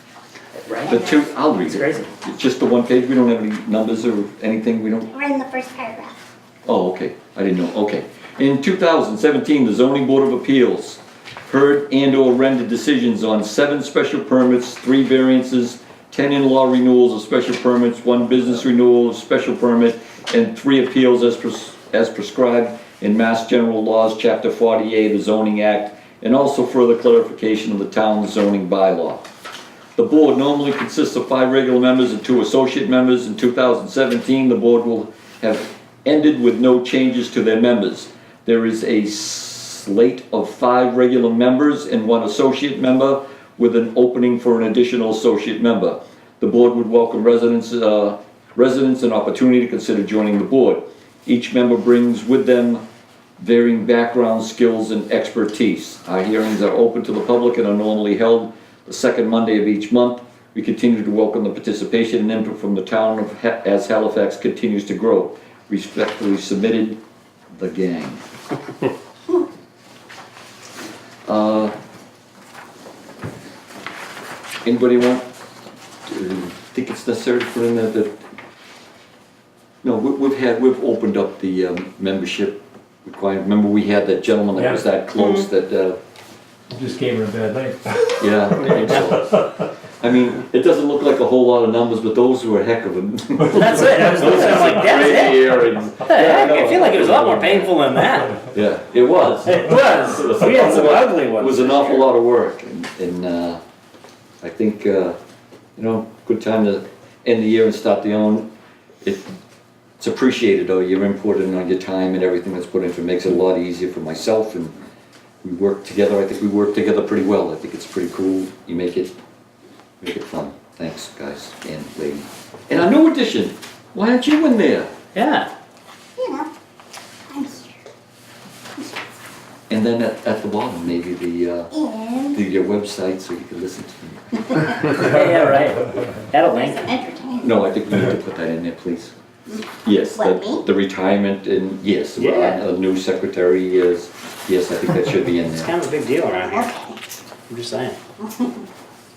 The Right? two, I'll read It's it. crazy. It's just the one page, we don't have any numbers or anything, we don't, We're in the first paragraph. oh, okay, I didn't know, okay. In two thousand seventeen, the zoning board of appeals heard and or rendered decisions on seven special permits, three variances, ten in-law renewals of special permits, one business renewal of special permit, and three appeals as pres- as prescribed in Mass General Laws, Chapter forty-eight, the zoning act, and also further clarification of the town zoning bylaw. The board normally consists of five regular members and two associate members. In 2017, the board will have ended with no changes to their members. There is a slate of five regular members and one associate member with an opening for an additional associate member. The board would welcome residents, uh, residents an opportunity to consider joining the board. Each member brings with them varying background, skills, and expertise. Our hearings are open to the public and are normally held the second Monday of each month. We continue to welcome the participation and input from the town of, Ha- as Halifax continues to grow. Respectfully submitted, the gang. Uh, Anybody want, to- think it's necessary to put in there that no, we- we've had, we've opened up the um, membership requirement. Remember, we had that gentleman that was Yeah. that close that, uh, Just gave her a bad night. yeah, I think so. I mean, it doesn't look like a whole lot of numbers, but those were a heck of a. That's it. I was looking, I was like, that's Great it. hearings. What the heck? I feel like it was a lot more painful than that. Yeah, it was. It was. We had some ugly It ones. was an awful lot of work and, and, uh, I think, uh, you know, good time to end the year and start the own. It- It's appreciated, though, your input and uh, your time and everything that's put into it makes it a lot easier for myself and we work together, I think we work together pretty well, I think it's pretty cool, you make it, make it fun. Thanks, guys and lady. And our new addition, why aren't you in there? Yeah. You know, I'm here. And then at, at the bottom, maybe the, uh, And the, your website so you can listen to me. Yeah, yeah, right. That'll there's link. some entertainment. No, I think we need to put that in there, please. Yes, What, the, me? the retirement and, yes, uh, Yeah. a new secretary is, yes, I think that should be in It's there. kind of a big deal around here. Okay, I'm just saying. all